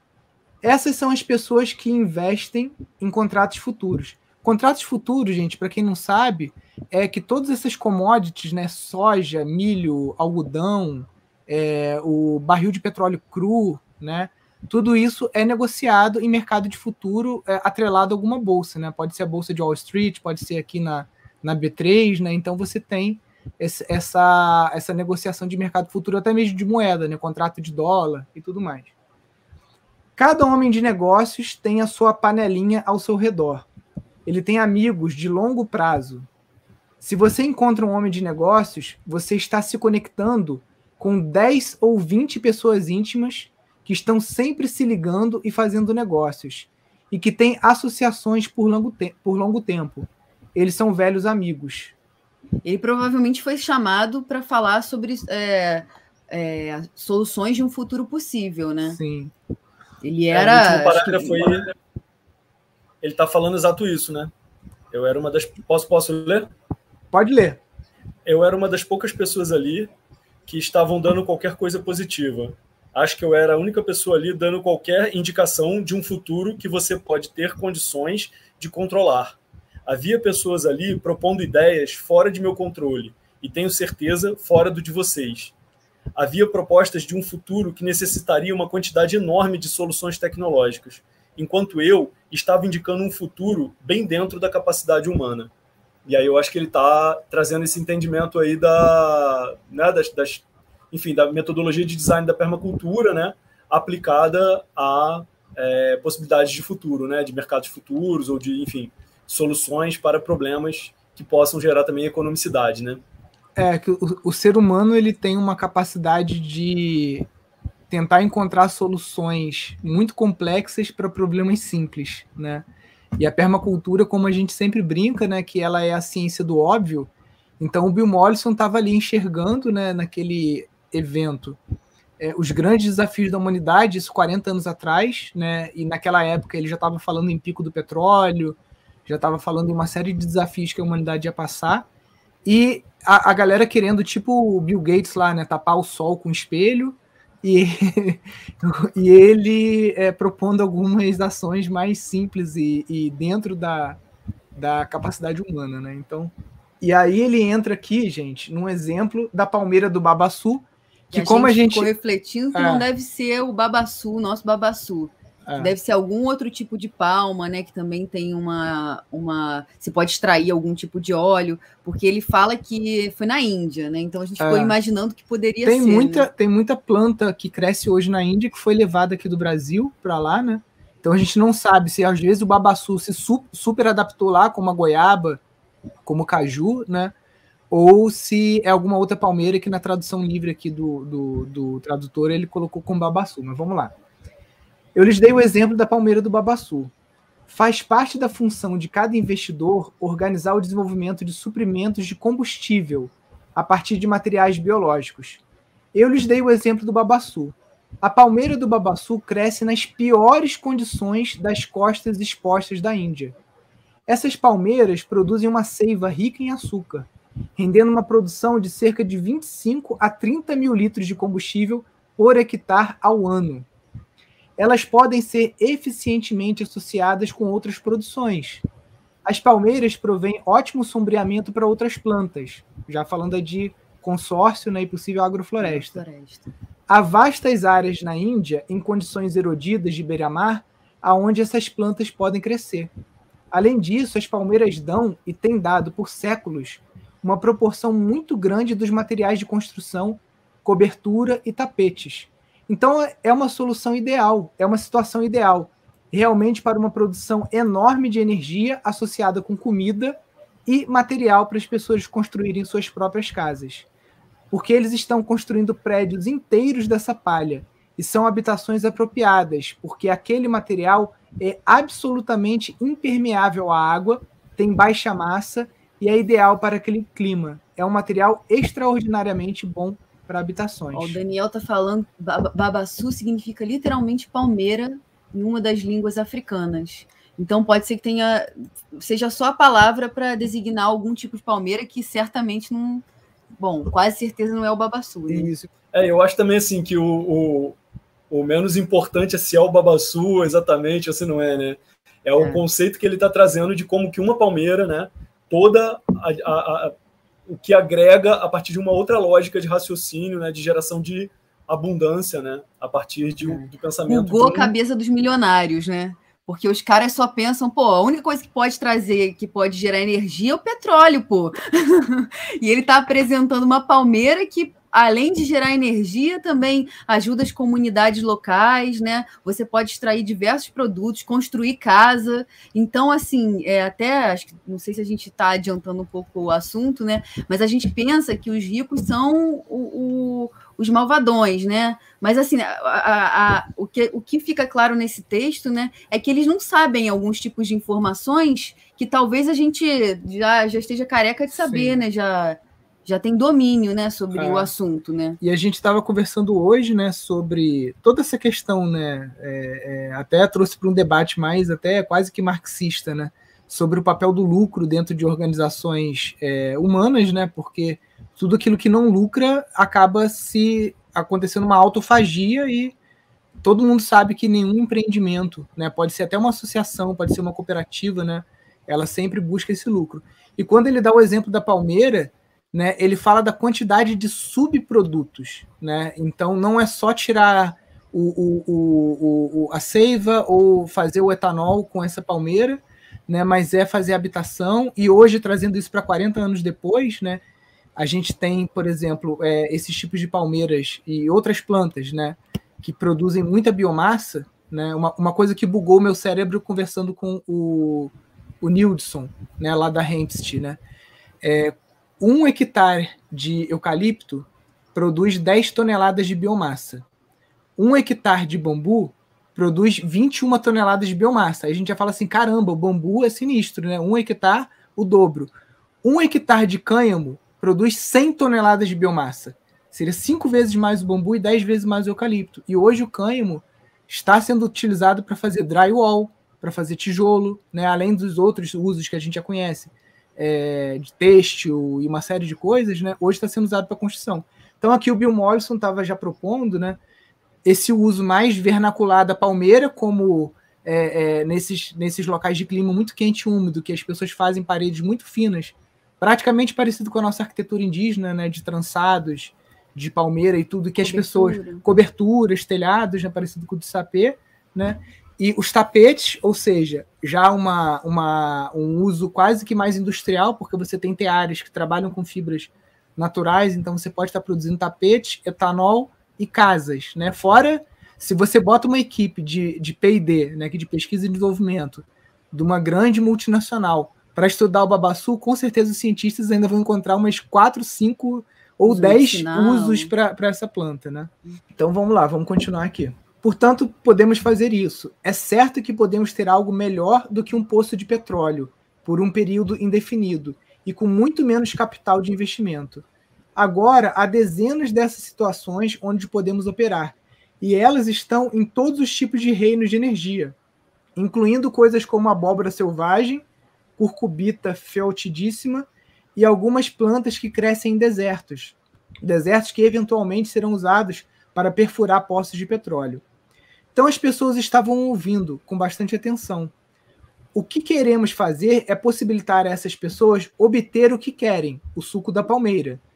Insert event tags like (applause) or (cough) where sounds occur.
Essas são as pessoas que investem em contratos futuros. Contratos futuros, gente, para quem não sabe, é que todas essas commodities, né, soja, milho, algodão, é, o barril de petróleo cru, né, tudo isso é negociado em mercado de futuro é, atrelado a alguma bolsa, né? Pode ser a bolsa de Wall Street, pode ser aqui na, na B3, né? Então você tem esse, essa, essa negociação de mercado futuro, até mesmo de moeda, né? Contrato de dólar e tudo mais. Cada homem de negócios tem a sua panelinha ao seu redor. Ele tem amigos de longo prazo. Se você encontra um homem de negócios, você está se conectando com 10 ou 20 pessoas íntimas que estão sempre se ligando e fazendo negócios, e que têm associações por longo, te por longo tempo. Eles são velhos amigos. Ele provavelmente foi chamado para falar sobre é, é, soluções de um futuro possível, né? Sim. Ele era. É, o parágrafo aí, ele está falando exato isso, né? Eu era uma das. Posso, posso ler? Pode ler. eu era uma das poucas pessoas ali que estavam dando qualquer coisa positiva. Acho que eu era a única pessoa ali dando qualquer indicação de um futuro que você pode ter condições de controlar. Havia pessoas ali propondo ideias fora de meu controle e tenho certeza fora do de vocês. Havia propostas de um futuro que necessitaria uma quantidade enorme de soluções tecnológicas, enquanto eu estava indicando um futuro bem dentro da capacidade humana. E aí eu acho que ele está trazendo esse entendimento aí da, né, das, das, enfim, da metodologia de design da permacultura, né, aplicada a é, possibilidades de futuro, né, de mercados futuros ou de, enfim, soluções para problemas que possam gerar também economicidade, né? É que o, o ser humano ele tem uma capacidade de tentar encontrar soluções muito complexas para problemas simples, né? E a permacultura, como a gente sempre brinca, né, que ela é a ciência do óbvio. Então o Bill Mollison estava ali enxergando, né, naquele evento, é, os grandes desafios da humanidade, isso 40 anos atrás, né? E naquela época ele já estava falando em pico do petróleo, já estava falando em uma série de desafios que a humanidade ia passar. E a, a galera querendo, tipo o Bill Gates lá, né, tapar o sol com espelho, e, (laughs) e ele é, propondo algumas ações mais simples e, e, dentro da, da capacidade humana, né? Então, e aí ele entra aqui, gente, num exemplo da palmeira do Babaçu, que a como gente a gente ficou refletindo que é. não deve ser o Babaçu, o nosso Babaçu. É. Deve ser algum outro tipo de palma, né? Que também tem uma, uma. Você pode extrair algum tipo de óleo, porque ele fala que foi na Índia, né? Então a gente ficou é. imaginando que poderia tem ser. Muita, né? Tem muita planta que cresce hoje na Índia que foi levada aqui do Brasil para lá, né? Então a gente não sabe se às vezes o babaçu se super adaptou lá, como a goiaba, como o caju, né? Ou se é alguma outra palmeira que na tradução livre aqui do, do, do tradutor ele colocou como babaçu. Mas vamos lá. Eu lhes dei o exemplo da palmeira do Babaçu. Faz parte da função de cada investidor organizar o desenvolvimento de suprimentos de combustível a partir de materiais biológicos. Eu lhes dei o exemplo do Babaçu. A palmeira do Babaçu cresce nas piores condições das costas expostas da Índia. Essas palmeiras produzem uma seiva rica em açúcar, rendendo uma produção de cerca de 25 a 30 mil litros de combustível por hectare ao ano elas podem ser eficientemente associadas com outras produções. As palmeiras provêm ótimo sombreamento para outras plantas, já falando de consórcio né, e possível agrofloresta. agrofloresta. Há vastas áreas na Índia, em condições erodidas de beira-mar, aonde essas plantas podem crescer. Além disso, as palmeiras dão e têm dado por séculos uma proporção muito grande dos materiais de construção, cobertura e tapetes, então é uma solução ideal, é uma situação ideal, realmente para uma produção enorme de energia associada com comida e material para as pessoas construírem suas próprias casas. Porque eles estão construindo prédios inteiros dessa palha e são habitações apropriadas, porque aquele material é absolutamente impermeável à água, tem baixa massa e é ideal para aquele clima. É um material extraordinariamente bom para habitações. Ó, o Daniel está falando, babaçu significa literalmente palmeira em uma das línguas africanas. Então pode ser que tenha seja só a palavra para designar algum tipo de palmeira que certamente não, bom, quase certeza não é o babaçu. Né? Isso. É, eu acho também assim que o, o, o, menos importante é se é o babaçu exatamente ou se não é, né? É o é. conceito que ele está trazendo de como que uma palmeira, né? Toda a, a, a o que agrega a partir de uma outra lógica de raciocínio, né, de geração de abundância, né, a partir de, é. do pensamento. Bugou um... a cabeça dos milionários, né? Porque os caras só pensam, pô, a única coisa que pode trazer, que pode gerar energia é o petróleo, pô. (laughs) e ele está apresentando uma palmeira que além de gerar energia, também ajuda as comunidades locais, né? Você pode extrair diversos produtos, construir casa. Então, assim, é, até acho que não sei se a gente está adiantando um pouco o assunto, né? Mas a gente pensa que os ricos são o, o, os malvadões, né? Mas assim, a, a, a, o, que, o que fica claro nesse texto, né, é que eles não sabem alguns tipos de informações que talvez a gente já, já esteja careca de saber, Sim. né? Já já tem domínio, né, sobre é. o assunto, né? E a gente estava conversando hoje, né, sobre toda essa questão, né, é, é, até trouxe para um debate mais até quase que marxista, né, sobre o papel do lucro dentro de organizações é, humanas, né? Porque tudo aquilo que não lucra acaba se acontecendo uma autofagia e todo mundo sabe que nenhum empreendimento, né? Pode ser até uma associação, pode ser uma cooperativa, né? Ela sempre busca esse lucro. E quando ele dá o exemplo da palmeira, né? Ele fala da quantidade de subprodutos, né? Então não é só tirar o, o, o, a seiva ou fazer o etanol com essa palmeira, né, mas é fazer habitação, e hoje, trazendo isso para 40 anos depois, né, a gente tem, por exemplo, é, esses tipos de palmeiras e outras plantas né, que produzem muita biomassa. Né, uma, uma coisa que bugou meu cérebro conversando com o, o Nildson, né, lá da Hempstead. Né, é, um hectare de eucalipto produz 10 toneladas de biomassa. Um hectare de bambu produz 21 toneladas de biomassa. Aí a gente já fala assim: caramba, o bambu é sinistro, né? Um hectare, o dobro. Um hectare de cânhamo produz 100 toneladas de biomassa. Seria cinco vezes mais o bambu e 10 vezes mais o eucalipto. E hoje o cânhamo está sendo utilizado para fazer drywall, para fazer tijolo, né? além dos outros usos que a gente já conhece, é, de têxtil e uma série de coisas, né? hoje está sendo usado para construção. Então aqui o Bill Mollison estava já propondo né, esse uso mais vernacular da palmeira, como é, é, nesses, nesses locais de clima muito quente e úmido, que as pessoas fazem paredes muito finas, praticamente parecido com a nossa arquitetura indígena, né, de trançados, de palmeira e tudo, que Cobertura. as pessoas. coberturas, telhados, né, parecido com o de sapê, né? E os tapetes, ou seja, já uma, uma, um uso quase que mais industrial, porque você tem teares que trabalham com fibras naturais, então você pode estar produzindo tapete, etanol e casas, né? Fora se você bota uma equipe de, de P&D, né, de pesquisa e desenvolvimento, de uma grande multinacional, para estudar o babaçu, com certeza os cientistas ainda vão encontrar umas 4, 5 ou 10 usos para essa planta, né? Então vamos lá, vamos continuar aqui. Portanto, podemos fazer isso. É certo que podemos ter algo melhor do que um poço de petróleo por um período indefinido e com muito menos capital de investimento. Agora, há dezenas dessas situações onde podemos operar, e elas estão em todos os tipos de reinos de energia, incluindo coisas como abóbora selvagem, curcubita feltidíssima e algumas plantas que crescem em desertos, desertos que eventualmente serão usados para perfurar poços de petróleo. Então as pessoas estavam ouvindo com bastante atenção. O que queremos fazer é possibilitar a essas pessoas obter o que querem, o suco da palmeira